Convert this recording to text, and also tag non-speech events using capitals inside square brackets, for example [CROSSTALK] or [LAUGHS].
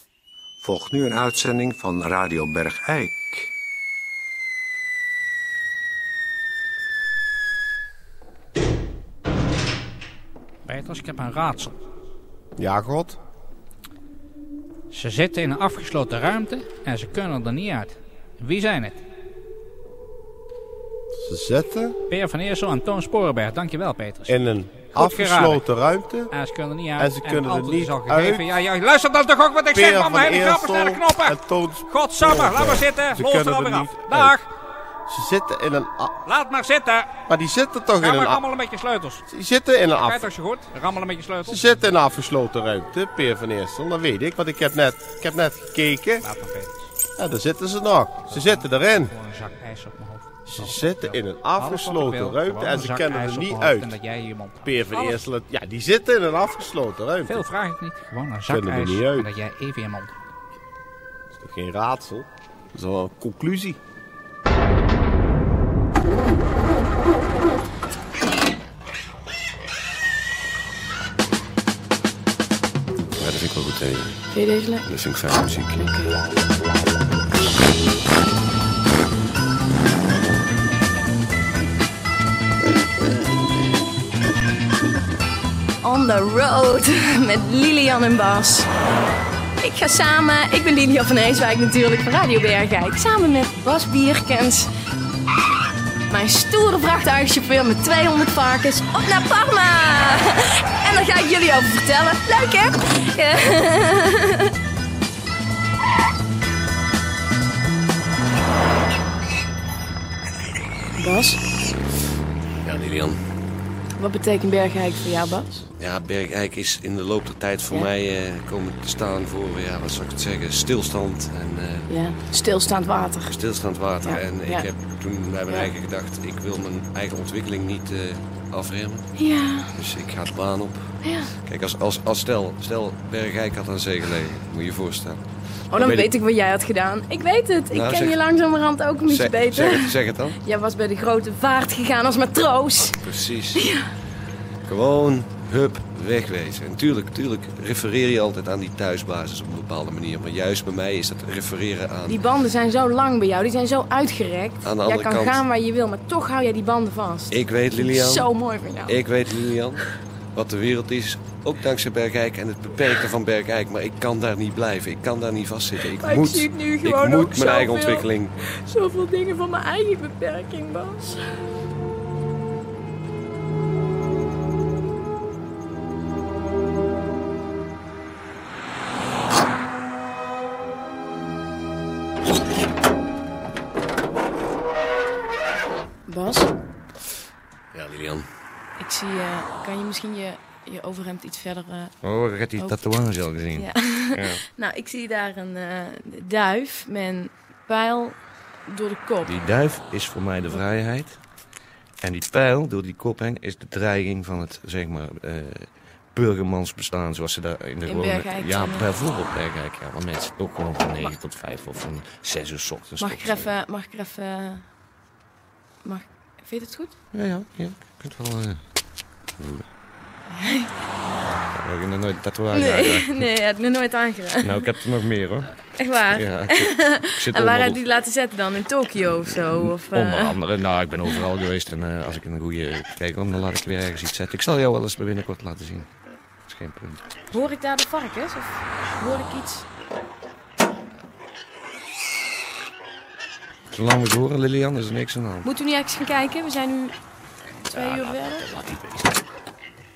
volgt nu een uitzending van Radio Bergijk. Peters, ik heb een raadsel. Ja, God. Ze zitten in een afgesloten ruimte en ze kunnen er niet uit. Wie zijn het? Ze zitten Peer van Eersel en Toon Sporenberg. Dankjewel, Peters. in een geraden. afgesloten ruimte. En ze kunnen er niet uit. En ze kunnen er antwoord is niet al gegeven. uit. Ja, ja, luister dan toch ook wat ik zeg, Peer man. van Mijn hele grap is Eersel naar de knoppen. en Toon Godsamme, laat maar Sporenberg. zitten. Ze Los er kunnen alweer er af. niet Dag, Ze zitten in een... a- laat maar zitten. Maar die zitten toch Ga in maar een... a- rammelen met je sleutels. Ze zitten in een af... Kijk als je goed, rammelen met je Ze sleutels. zitten in een afgesloten ruimte, Peer van Eersel. Dat weet ik, want ik heb net, ik heb net gekeken. Laat maar, Peters. En daar zitten ze nog. Ze zitten erin. Gewoon een zak ijs op mijn hoofd. Ze zitten in een Alles wat ik wil, afgesloten ruimte gewoon en een ze zak kennen ijs er op niet mijn hoofd uit. En dat jij je mond Peer van Alles. Eersel, ja, die zitten in een afgesloten ruimte. Veel vraag ik niet. Gewoon een zak Kunnen er ijs niet uit. en dat jij even je mond Dat is toch geen raadsel? Dat is wel een conclusie. Ja, dat vind ik wel goed tegen. Vind je deze lekker? Dat vind ik fijne muziek. On the road [LAUGHS] met Lilian en Bas. Ik ga samen, ik ben Lilian van Eeswijk natuurlijk van Radio Bergijk. Samen met Bas Bierkens. Mijn stoere vrachtwagenchauffeur met 200 varkens op naar Parma. En daar ga ik jullie over vertellen. Leuk hè? [LAUGHS] Bas, Ja, Lilian. wat betekent Bergijk voor jou Bas? Ja, Bergijk is in de loop der tijd voor Ja. mij eh, komen te staan voor, ja, wat zou ik het zeggen, stilstand en eh, Ja, stilstaand water. stilstaand water. Ja, En ik ja. heb toen bij mijn Ja. eigen gedacht, ik wil mijn eigen ontwikkeling niet eh, afremmen. Ja, Dus ik ga de baan op. ja. Kijk, als, als, als stel, stel Bergijk had aan zee gelegen, moet je je voorstellen. Oh, dan Dan ben weet ik- ik wat jij had gedaan. Ik weet het. Ik Nou, ken zeg- je langzamerhand ook een beetje Zeg- beter. Zeg, het, zeg [LAUGHS] het dan. Jij was bij de grote vaart gegaan als matroos. Precies. Gewoon hup, wegwezen. En tuurlijk, tuurlijk refereer je altijd aan die thuisbasis op een bepaalde manier. Maar juist bij mij is dat refereren aan... Die banden zijn zo lang bij jou. Die zijn zo uitgerekt. Aan de jij andere kan kant- gaan waar je wil, maar toch hou jij die banden vast. Ik weet, Lilian. Zo mooi van jou. Ik weet, Lilian, wat de wereld is. Ook dankzij Bergijk en het beperkte van Bergijk. Maar ik kan daar niet blijven. Ik kan daar niet vastzitten. Ik Maar ik moet, zie het nu ik gewoon moet ook mijn zoveel. eigen ontwikkeling. Zoveel dingen van mijn eigen beperking, Bas. Bas, Ja, Lilian. ik zie je. Kan je misschien je, je overhemd iets verder... eh, Oh, ik heb die Ook. tatoeage al gezien. ja. nou, ik zie daar een eh, duif met een pijl door de kop. Die duif is voor mij de vrijheid. En die pijl door die kop heen is de dreiging van het, zeg maar, eh burgermans bestaan. Zoals ze daar in de In gewone- Bergijk, Ja, eh. bijvoorbeeld Bergijk. Ja, waar mensen ook gewoon van 9 tot 5 of van 6 uur 's ochtends. Mag tot, ik er even... Mag ik er even... Mag... Vind je het goed? eh, [LAUGHS] Ja, ja, ja. Je kunt wel eh, voelen. Ja, ik heb nog nooit een tatoeage Nee, aangeraakt. nee, heb ik nog nooit aangeraakt. Nou, ik heb er nog meer hoor. Echt waar. Ja, ik, zit- ik zit Ah. En waar helemaal- heb je die laten zetten dan? In Tokio of zo? Of, eh, Onder andere, nou, ik ben overal geweest en eh, als ik een goede kijk om, dan laat ik weer ergens iets zetten. Ik zal jou wel eens binnenkort laten zien. Dat is geen punt. Hoor ik daar de varkens? Of hoor ik iets? Zolang we het horen, Lilian, is er niks aan de hand. Moeten we nu echt gaan kijken? We zijn nu twee uur verder. Dat